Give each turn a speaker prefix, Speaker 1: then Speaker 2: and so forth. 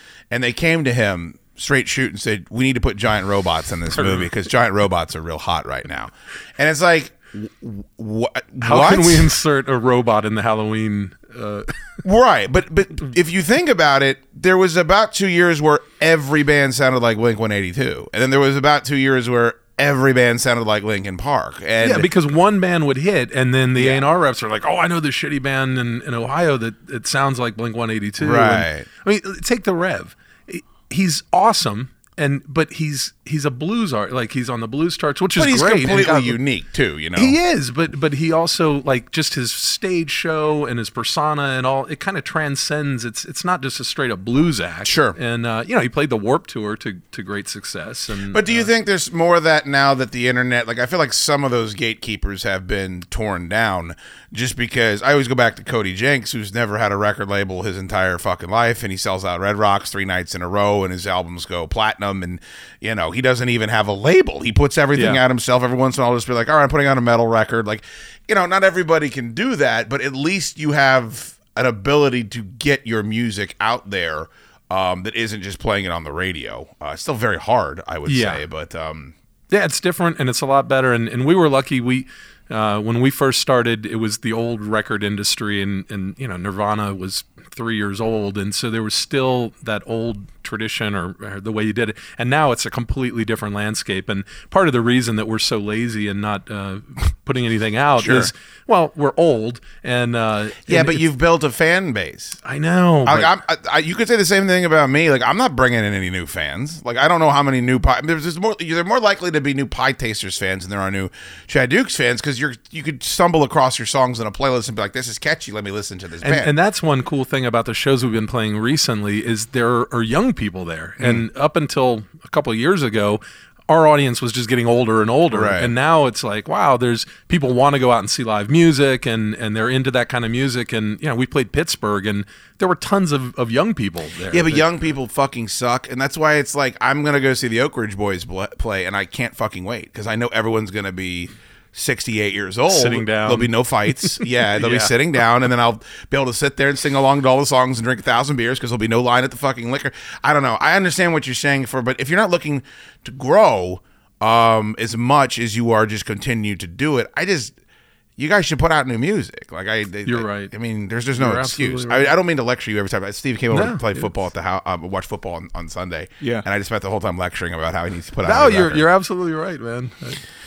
Speaker 1: and they came to him straight shoot and said we need to put giant robots in this movie because giant robots are real hot right now, and it's like. What?
Speaker 2: how can we insert a robot in the halloween uh,
Speaker 1: Right, but but if you think about it, there was about two years where every band sounded like Blink One Eighty Two, and then there was about two years where every band sounded like Linkin Park. And
Speaker 2: yeah, because one band would hit, and then the A&R reps are like, "Oh, I know this shitty band in, in Ohio that it sounds like Blink One Eighty Two.
Speaker 1: Right.
Speaker 2: I mean, take the Rev. He's awesome, and but he's he's a blues art, like he's on the blues charts, which is
Speaker 1: but he's
Speaker 2: great. and
Speaker 1: completely
Speaker 2: got-
Speaker 1: unique too. You know,
Speaker 2: He is, but but he also like just his stage show and his persona and all. It kind of transcends. It's it's not just a straight up blues act.
Speaker 1: Sure.
Speaker 2: And uh, you know he played the Warp Tour to to great success. And
Speaker 1: But do you
Speaker 2: uh,
Speaker 1: think there's more of that now that the internet, like I feel like some of those gatekeepers have been torn down just because I always go back to Cody Jinks, who's never had a record label his entire fucking life, and he sells out Red Rocks three nights in a row, and his albums go platinum, and you know he doesn't even have a label. He puts everything
Speaker 2: Yeah.
Speaker 1: out himself. Every once in a while, I'll just be like, all right, I'm putting out a metal record. Like, you know, not everybody can do that, but at least you have an ability to get your music out there um, that isn't just playing it on the radio. Uh, it's still very hard, I would
Speaker 2: Yeah.
Speaker 1: say, but um,
Speaker 2: Yeah, it's different and it's a lot better. And, and we were lucky. We uh, when we first started, it was the old record industry, and and you know Nirvana was three years old, and so there was still that old tradition or, or the way you did it. And now it's a completely different landscape. And part of the reason that we're so lazy and not uh, putting anything out
Speaker 1: Sure.
Speaker 2: is well, we're old, and uh,
Speaker 1: yeah,
Speaker 2: and
Speaker 1: but you've built a fan base.
Speaker 2: I know.
Speaker 1: I, I, I, you could say the same thing about me. Like, I'm not bringing in any new fans. Like, I don't know how many new pie. There's, there's more. They're more likely to be new Pietasters fans than there are new Chad Dukes fans because you're you could stumble across your songs in a playlist and be like, "This is catchy. Let me listen to this
Speaker 2: and,
Speaker 1: band."
Speaker 2: and that's one cool thing about the shows we've been playing recently is there are young people there.
Speaker 1: Hmm.
Speaker 2: and up until a couple of years ago our audience was just getting older and older.
Speaker 1: Right.
Speaker 2: and now it's like wow there's people want to go out and see live music and and they're into that kind of music. And you know we played pittsburgh and there were tons of, of young people there.
Speaker 1: Yeah, but
Speaker 2: that-
Speaker 1: young people fucking suck, and that's why it's like I'm gonna go see the Oak Ridge Boys play, and I can't fucking wait because I know everyone's gonna be 68 years old,
Speaker 2: Sitting down.
Speaker 1: There'll be no fights. Yeah, they'll be sitting down, and then I'll be able to sit there and sing along to all the songs and drink a thousand beers because there'll be no line at the fucking liquor. I don't know. I understand what you're saying for, but if you're not looking to grow um, as much as you are just continue to do it, I just. You guys should put out new music. Like I, they-
Speaker 2: You're
Speaker 1: I-
Speaker 2: right.
Speaker 1: I mean, there's there's no
Speaker 2: You're
Speaker 1: excuse.
Speaker 2: right.
Speaker 1: I, I don't mean to lecture you every time. Steve came over
Speaker 2: No,
Speaker 1: to play football at the house, uh, watch football on, on Sunday.
Speaker 3: Yeah.
Speaker 1: and I just spent the whole time lecturing about how he needs to put out.
Speaker 2: no you're,
Speaker 1: record.
Speaker 2: you're absolutely right man